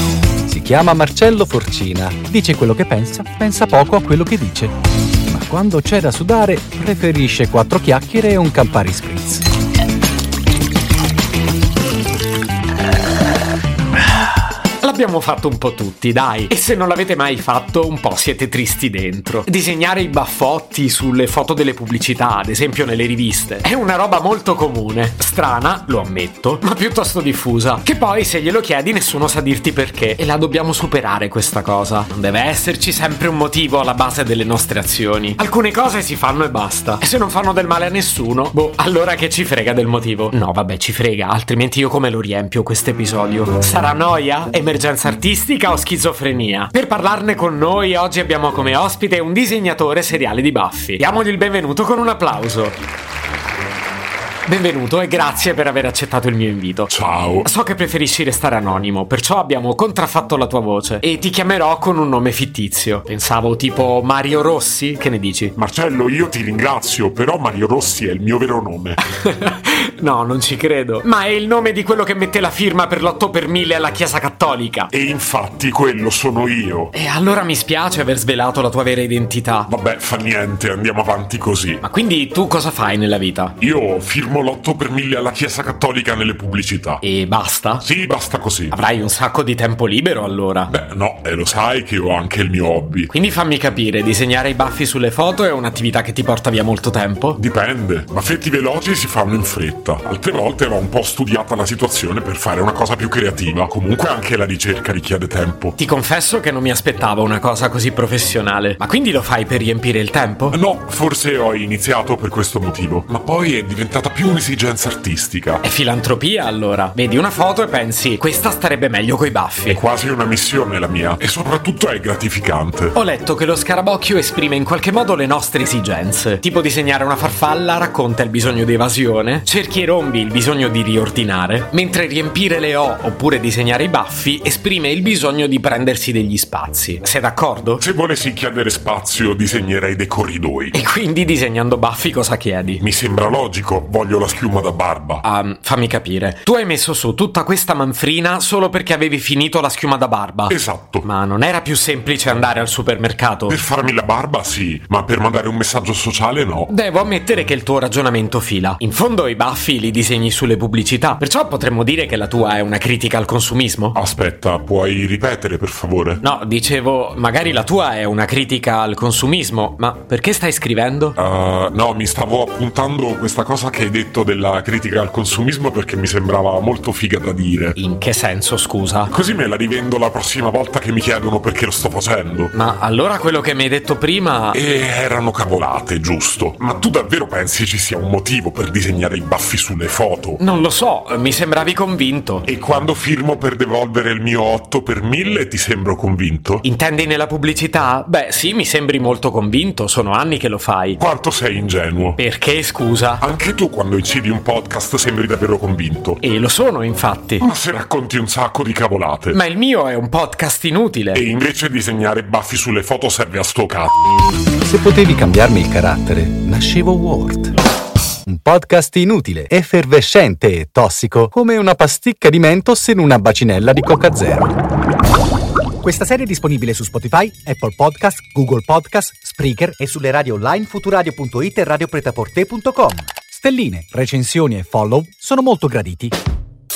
Si chiama Marcello Forcina. Dice quello che pensa, pensa poco a quello che dice. Ma quando c'è da sudare, preferisce quattro chiacchiere e un Campari Spritz. L'abbiamo fatto un po' tutti, dai. E se non l'avete mai fatto, un po' siete tristi dentro. Disegnare i baffotti sulle foto delle pubblicità, ad esempio nelle riviste, è una roba molto comune. Strana, lo ammetto, ma piuttosto diffusa. Che poi, se glielo chiedi, nessuno sa dirti perché. E la dobbiamo superare questa cosa. Non deve esserci sempre un motivo alla base delle nostre azioni. Alcune cose si fanno e basta. E se non fanno del male a nessuno, boh, allora che ci frega del motivo? No, vabbè, ci frega, altrimenti io come lo riempio questo episodio? Sarà noia? emergenza artistica o schizofrenia. Per parlarne con noi oggi abbiamo come ospite un disegnatore seriale di baffi. Diamogli il benvenuto con un applauso. Benvenuto e grazie per aver accettato il mio invito. Ciao. So che preferisci restare anonimo, perciò abbiamo contraffatto la tua voce e ti chiamerò con un nome fittizio. Pensavo tipo Mario Rossi, che ne dici? Marcello, io ti ringrazio, però Mario Rossi è il mio vero nome. no, non ci credo. Ma è il nome di quello che mette la firma per l'8 per 1000 alla Chiesa Cattolica. E infatti quello sono io. E allora mi spiace aver svelato la tua vera identità. Vabbè, fa niente, andiamo avanti così. Ma quindi tu cosa fai nella vita? Io firmo l'otto per mille alla Chiesa Cattolica nelle pubblicità. E basta? Sì, basta così. Avrai un sacco di tempo libero allora. Beh, no, e lo sai che ho anche il mio hobby. Quindi fammi capire, disegnare i baffi sulle foto è un'attività che ti porta via molto tempo? Dipende, baffetti veloci si fanno in fretta, altre volte va un po' studiata la situazione per fare una cosa più creativa. Comunque anche la ricerca richiede tempo. Ti confesso che non mi aspettavo una cosa così professionale. Ma quindi lo fai per riempire il tempo? No, forse ho iniziato per questo motivo, ma poi è diventata più un'esigenza artistica. È filantropia allora. Vedi una foto e pensi, questa starebbe meglio coi È baffi. quasi una missione la mia, e soprattutto è gratificante. Ho letto che lo scarabocchio esprime in qualche modo le nostre esigenze. Tipo disegnare una farfalla racconta il bisogno di evasione, cerchi e rombi il bisogno di riordinare, mentre riempire le O oppure disegnare i baffi esprime il bisogno di prendersi degli spazi. Sei d'accordo? Se volessi chiedere spazio, disegnerei dei corridoi. E quindi disegnando baffi cosa chiedi? Mi sembra logico, voglio la schiuma da barba. Ah, fammi capire. Tu hai messo su tutta questa manfrina solo perché avevi finito la schiuma da barba. Esatto. Ma non era più semplice andare al supermercato? Per farmi la barba sì, ma per mandare un messaggio sociale no. Devo ammettere che il tuo ragionamento fila. In fondo i baffi li disegni sulle pubblicità, perciò potremmo dire che la tua è una critica al consumismo? Aspetta, puoi ripetere per favore? No, dicevo, magari la tua è una critica al consumismo, ma perché stai scrivendo? Uh, no, mi stavo appuntando questa cosa che hai detto della critica al consumismo perché mi sembrava molto figa da dire. In che senso, scusa? Così me la rivendo la prossima volta che mi chiedono perché lo sto facendo. Ma allora quello che mi hai detto prima... E erano cavolate, giusto. Ma tu davvero pensi ci sia un motivo per disegnare i baffi sulle foto? Non lo so, mi sembravi convinto. E quando firmo per devolvere il mio 8 per 1000 ti sembro convinto? Intendi nella pubblicità? Beh, sì, mi sembri molto convinto, sono anni che lo fai. Quanto sei ingenuo. Perché, scusa? Anche tu quando incidi un podcast sembri davvero convinto. E lo sono, infatti. Ma se racconti un sacco di cavolate. Ma il mio è un podcast inutile. E invece disegnare baffi sulle foto serve a sto cazzo. Se potevi cambiarmi il carattere, nascevo Ward. Un podcast inutile, effervescente e tossico, come una pasticca di mentos in una bacinella di Coca Zero. Questa serie è disponibile su Spotify, Apple Podcast, Google Podcast, Spreaker e sulle radio online futuradio.it e radiopretaporte.com. Stelline, recensioni e follow sono molto graditi.